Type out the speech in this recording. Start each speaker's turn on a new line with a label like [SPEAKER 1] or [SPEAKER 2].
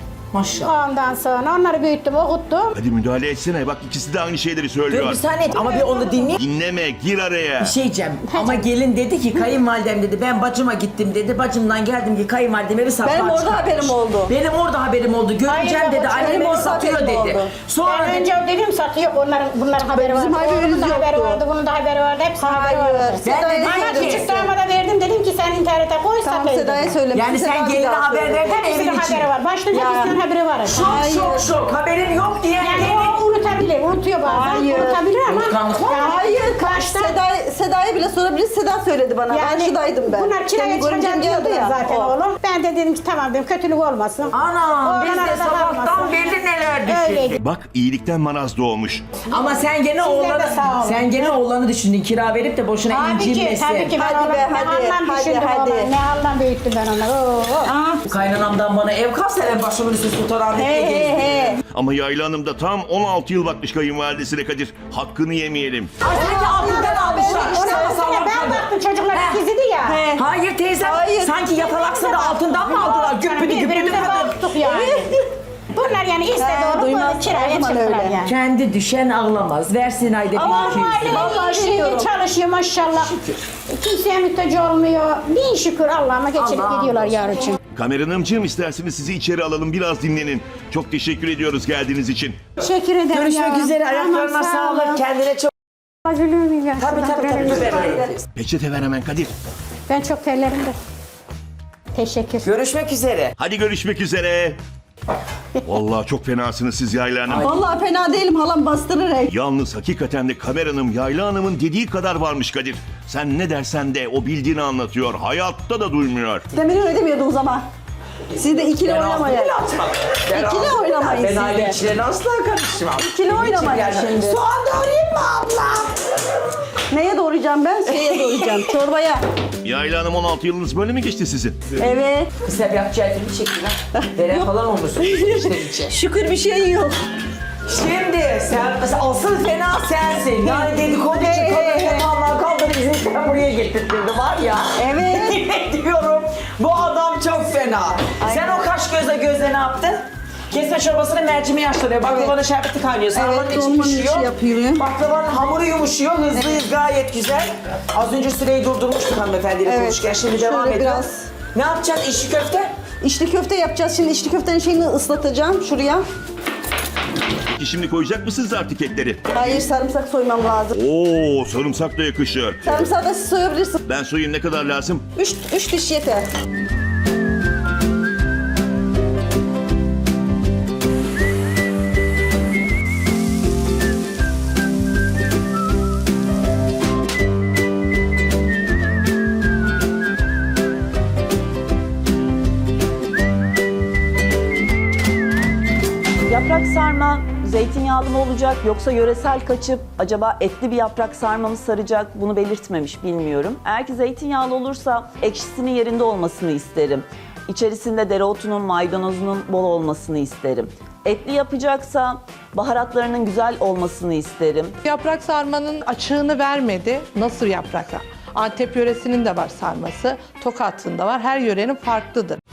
[SPEAKER 1] Maşallah.
[SPEAKER 2] Ondan sonra onları büyüttüm, okuttum.
[SPEAKER 3] Hadi müdahale etsene. Bak ikisi de aynı şeyleri
[SPEAKER 1] Dur
[SPEAKER 3] söylüyor.
[SPEAKER 1] bir saniye ama bir onu dinle.
[SPEAKER 3] Dinleme, gir araya.
[SPEAKER 1] Bir şey diyeceğim. Ama gelin dedi ki kayınvalidem dedi ben bacıma gittim dedi. Bacımdan geldim ki kayınvalidem evi satmaya
[SPEAKER 4] Benim orada
[SPEAKER 1] çıkartmış.
[SPEAKER 4] haberim oldu.
[SPEAKER 1] Benim orada haberim oldu. Göreceğim
[SPEAKER 2] Hayır,
[SPEAKER 1] dedi.
[SPEAKER 2] babacığım,
[SPEAKER 1] Annem
[SPEAKER 4] benim
[SPEAKER 1] evi
[SPEAKER 4] orada
[SPEAKER 1] satıyor
[SPEAKER 4] haberim
[SPEAKER 1] dedi.
[SPEAKER 4] oldu.
[SPEAKER 1] Sonra
[SPEAKER 2] ben önce dedim satıyor. Onların bunların haberi
[SPEAKER 4] Bizim
[SPEAKER 2] vardı.
[SPEAKER 4] haberimiz
[SPEAKER 2] Onun da haberi
[SPEAKER 4] yoktu.
[SPEAKER 2] vardı, bunun da haberi vardı. Hepsinin haberi
[SPEAKER 4] Hayır.
[SPEAKER 2] vardı.
[SPEAKER 1] Ben
[SPEAKER 4] Seda'ya
[SPEAKER 1] dedim
[SPEAKER 2] Ama
[SPEAKER 1] ki-
[SPEAKER 2] küçük damada verdim dedim ki sen internete koy
[SPEAKER 4] Tamam
[SPEAKER 2] satayım
[SPEAKER 4] Seda'ya
[SPEAKER 2] dedim.
[SPEAKER 4] söylemiş.
[SPEAKER 1] Yani sen geline haber verdin
[SPEAKER 2] Hepsinin
[SPEAKER 1] evin için.
[SPEAKER 2] haberi var. Başlayınca
[SPEAKER 4] Ya.
[SPEAKER 2] hepsinin haberi var.
[SPEAKER 1] Şok şok şok haberin yok diye.
[SPEAKER 2] Yani o unutabilir, unutuyor bazen.
[SPEAKER 4] Hayır.
[SPEAKER 2] Unutabilir ama.
[SPEAKER 1] Unutkanlık var.
[SPEAKER 2] Yani
[SPEAKER 4] Hayır,
[SPEAKER 2] Başta
[SPEAKER 4] Seda, Seda'ya bile sorabiliriz. Seda söyledi bana. ben şuradaydım ben.
[SPEAKER 2] Bunlar kiraya
[SPEAKER 4] geldi
[SPEAKER 2] biliyordu
[SPEAKER 4] ya,
[SPEAKER 2] zaten
[SPEAKER 4] o.
[SPEAKER 2] oğlum. Ben de dedim ki tamam dedim kötülük olmasın.
[SPEAKER 1] Ana
[SPEAKER 2] Oğlan
[SPEAKER 1] biz de
[SPEAKER 2] arada
[SPEAKER 1] sabahtan
[SPEAKER 2] kalmasın.
[SPEAKER 1] beri neler düşündük.
[SPEAKER 3] Bak iyilikten maraz doğmuş.
[SPEAKER 1] Ama sen gene oğlanı,
[SPEAKER 2] sağ olun.
[SPEAKER 1] sen gene oğlanı düşündün. Kira verip de boşuna
[SPEAKER 2] Tabii ki,
[SPEAKER 1] incirmesin.
[SPEAKER 2] tabii ki. Ben
[SPEAKER 4] Hadi
[SPEAKER 2] oğlan,
[SPEAKER 4] be,
[SPEAKER 2] ne
[SPEAKER 4] hadi,
[SPEAKER 2] halden
[SPEAKER 4] hadi,
[SPEAKER 2] düşündüm
[SPEAKER 4] hadi.
[SPEAKER 2] oğlan, Ne halden büyüttüm ben onları. Oo, oo.
[SPEAKER 1] Kaynanamdan bana ev kalsa ben başımın üstü sultanahmet'te
[SPEAKER 4] He he
[SPEAKER 1] gezdim.
[SPEAKER 4] he.
[SPEAKER 3] Ama Yayla Hanım da tam 16 yıl bakmış kayınvalidesine Kadir. Hakkını yemeyelim.
[SPEAKER 1] Ay sanki altından almışlar.
[SPEAKER 2] Ona
[SPEAKER 1] Sana
[SPEAKER 2] baksana,
[SPEAKER 1] salak
[SPEAKER 2] ben
[SPEAKER 1] kadın.
[SPEAKER 2] baktım çocuklar
[SPEAKER 1] He.
[SPEAKER 2] ikiziydi ya.
[SPEAKER 4] He.
[SPEAKER 1] Hayır teyzem
[SPEAKER 4] Hayır.
[SPEAKER 1] sanki yatalaksa da altından mı aldılar? Güppüdü güppüdü
[SPEAKER 2] Birbirimize
[SPEAKER 1] kadın.
[SPEAKER 2] baktık yani. Bunlar yani istedi
[SPEAKER 4] He,
[SPEAKER 2] onu
[SPEAKER 4] duymaz.
[SPEAKER 2] kiraya
[SPEAKER 4] zaman
[SPEAKER 2] çıktılar
[SPEAKER 4] öyle.
[SPEAKER 2] yani.
[SPEAKER 1] Kendi düşen ağlamaz. Versin ayda
[SPEAKER 2] Ama
[SPEAKER 1] bir iki yüz lira.
[SPEAKER 2] aile
[SPEAKER 4] Vallahi
[SPEAKER 2] iyi,
[SPEAKER 4] biliyorum.
[SPEAKER 2] çalışıyor maşallah. Kimseye mühtaç olmuyor. Bin şükür Allah'ıma geçirip gidiyorlar
[SPEAKER 1] olsun.
[SPEAKER 2] yar için.
[SPEAKER 3] Kameranımcığım isterseniz sizi içeri alalım biraz dinlenin. Çok teşekkür ediyoruz geldiğiniz için.
[SPEAKER 2] Teşekkür ederim
[SPEAKER 1] Görüşmek
[SPEAKER 2] ya.
[SPEAKER 1] üzere.
[SPEAKER 2] Tamam,
[SPEAKER 1] Ayaklarına
[SPEAKER 2] sağ olun.
[SPEAKER 1] sağlık. Kendine çok...
[SPEAKER 2] Acılığım ya.
[SPEAKER 1] Tabii tabii tabii. Tabii.
[SPEAKER 3] Peçete ver hemen Kadir.
[SPEAKER 2] Ben çok terlerim de. Teşekkür.
[SPEAKER 1] Görüşmek üzere.
[SPEAKER 3] Hadi görüşmek üzere. Vallahi çok fenasınız siz Yayla Hanım.
[SPEAKER 4] Vallahi fena değilim. Halam bastırır he.
[SPEAKER 3] Yalnız hakikaten de kameranın Yayla Hanım'ın dediği kadar varmış Kadir. Sen ne dersen de o bildiğini anlatıyor. Hayatta da duymuyor.
[SPEAKER 4] Demir öyle demiyordunuz ama. Siz de ikili
[SPEAKER 1] Ben
[SPEAKER 4] oynamayın.
[SPEAKER 1] bile açmam. Ben
[SPEAKER 4] İkili
[SPEAKER 1] ağzımı-
[SPEAKER 4] oynamayın
[SPEAKER 1] Ben
[SPEAKER 4] siz
[SPEAKER 1] aile
[SPEAKER 4] de.
[SPEAKER 1] işlerine asla karışmam.
[SPEAKER 4] İkili oynamayın şimdi.
[SPEAKER 1] Soğan doğrayayım mı abla?
[SPEAKER 4] Neye doğrayacağım ben? Şeye doğrayacağım. Çorbaya.
[SPEAKER 3] Yayla Hanım 16 yılınız böyle mi geçti sizin?
[SPEAKER 4] Evet.
[SPEAKER 1] Sen yapacağı bir şekilde. Dere falan olursun.
[SPEAKER 4] Şükür bir şey yok.
[SPEAKER 1] Şimdi sen asıl fena sensin. Yani dedikodu için kadın yatağından kaldırıp izleyiciler buraya getirtirdi var ya.
[SPEAKER 4] Evet.
[SPEAKER 1] Fena. Sen o kaş göze göze ne yaptın? Kesme çorbasını mercimeği haşlanıyor. Baklavanın şerbeti kaynıyor. Sarmanın içi
[SPEAKER 4] dolmanın içi
[SPEAKER 1] pişiyor.
[SPEAKER 4] yapıyor.
[SPEAKER 1] Baklavanın hamuru yumuşuyor. Hızlıyız gayet güzel. Az önce süreyi durdurmuştuk hanımefendiyle
[SPEAKER 4] Evet.
[SPEAKER 1] konuşurken. Şimdi
[SPEAKER 4] Şöyle
[SPEAKER 1] devam ediyor.
[SPEAKER 4] biraz.
[SPEAKER 1] Ne yapacaksın? İşi köfte?
[SPEAKER 4] İçli köfte yapacağız. Şimdi içli köftenin şeyini ıslatacağım şuraya.
[SPEAKER 3] Şimdi koyacak mısınız artık etleri?
[SPEAKER 4] Hayır sarımsak soymam lazım.
[SPEAKER 3] Oo sarımsak da yakışır.
[SPEAKER 4] Sarımsağı da siz soyabilirsiniz.
[SPEAKER 3] Ben soyayım ne kadar lazım?
[SPEAKER 4] Üç, üç diş yeter.
[SPEAKER 5] Yaprak sarma zeytinyağlı mı olacak yoksa yöresel kaçıp acaba etli bir yaprak sarma mı saracak bunu belirtmemiş bilmiyorum. Eğer ki zeytinyağlı olursa ekşisinin yerinde olmasını isterim. İçerisinde dereotunun, maydanozunun bol olmasını isterim. Etli yapacaksa baharatlarının güzel olmasını isterim.
[SPEAKER 6] Yaprak sarmanın açığını vermedi. Nasıl yaprak? Antep yöresinin de var sarması. Tokat'ın da var. Her yörenin farklıdır.